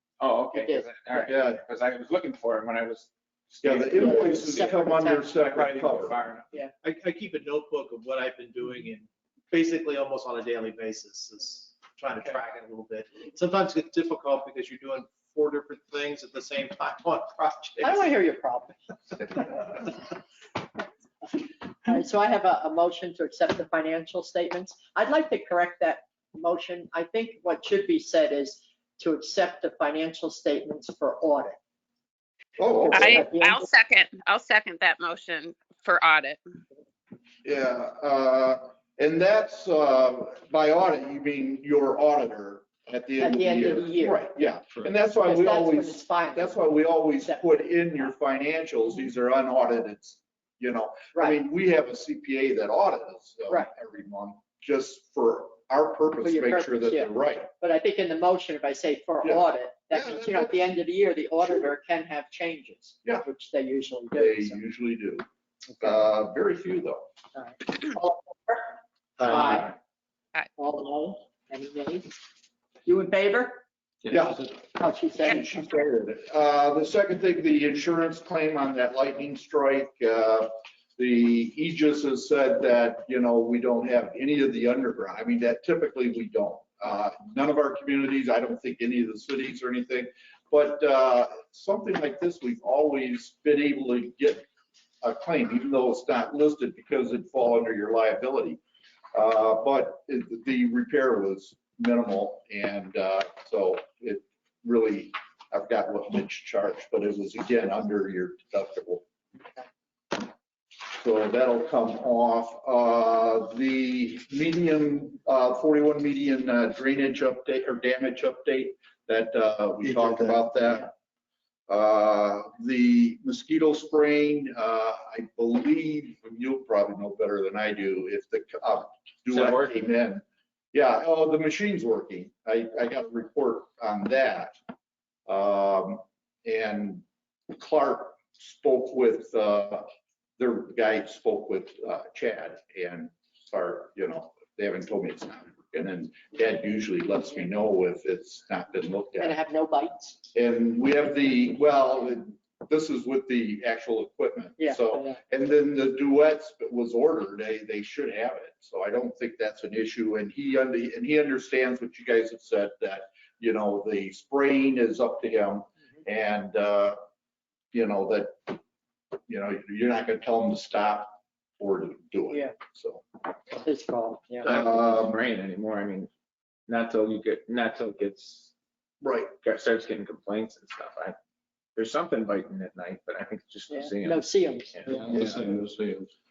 Oh, okay, It is. Yeah. because I was looking for it when I was. Yeah, the invoices come under I probably separate didn't go cover. far enough. I, I keep a notebook of what I've been doing and basically almost on a daily basis is trying to track it a little bit. Sometimes it's difficult because you're doing four different things at the same time on I don't want to projects. hear your problem. All right, so I have a, a motion to accept the financial statements. I'd like to correct that motion. I think what should be said is to accept the financial statements for audit. Oh, okay. I, I'll second, I'll second that motion for audit. yeah, uh, and that's, uh, by audit, you mean your auditor at the end of the year. At the end of the year. Right, yeah, and that's why Because we that's when it's always, filed. that's why we always put in your financials, these are unaudited, you know. I Right, mean, we have a CPA that audits them Right. every month, just for our For purpose, your make sure purpose, that yeah. they're right. but I think in the motion, if I say for Yeah. audit, that Yeah, means, you know, at the end of the year, the auditor can have changes. Yeah. Which they usually They do. so. usually do. Uh, very few though. All right. All in favor? Uh, Aye. All no, any nays? You in favor? Yeah. Oh, she said. She started it. Uh, The second thing, the insurance claim on that lightning strike, uh, the Aegis has said that, you know, we don't have any of the underground. I mean, that typically we don't. Uh, None of our communities, I don't think any of the cities or anything. But uh, something like this, we've always been able to get a claim, even though it's not listed because it'd fall under your liability. Uh, But it- the repair was minimal and uh, so it really I forgot what Mitch charged, but it was again under your deductible. So that'll come off. Uh, The median, uh, 41 median uh, drainage update or damage update that uh, we You talked did that. about that. Uh, The mosquito spraying, uh, I believe, you'll probably know better than I do if the, uh, Is that Duet working? came in. Yeah, oh, the machine's working. I, I got a report on that. Um, and Clark spoke with, uh, their guy spoke with, uh, Chad and Clark, you know, they haven't told me it's not. And then Chad usually lets me know if it's not been looked And at. have no bites. And we have the, well, this is with the actual equipment. Yeah. So and then the duets was ordered, they, they should have it, so I don't think that's an issue, and he, under- and he understands what you guys have said, that, you know, the spraying is up to him, Mm-hmm. and, uh, you know, that, you know, you're not gonna tell him to stop or to do it, Oh, Yeah, so. it's his call, yeah. I don't think it's rain anymore, I mean, not till you get, not till it gets, Right. starts getting complaints and stuff. I, there's something biting at night, but I think it's just Yeah. seeing. No seams.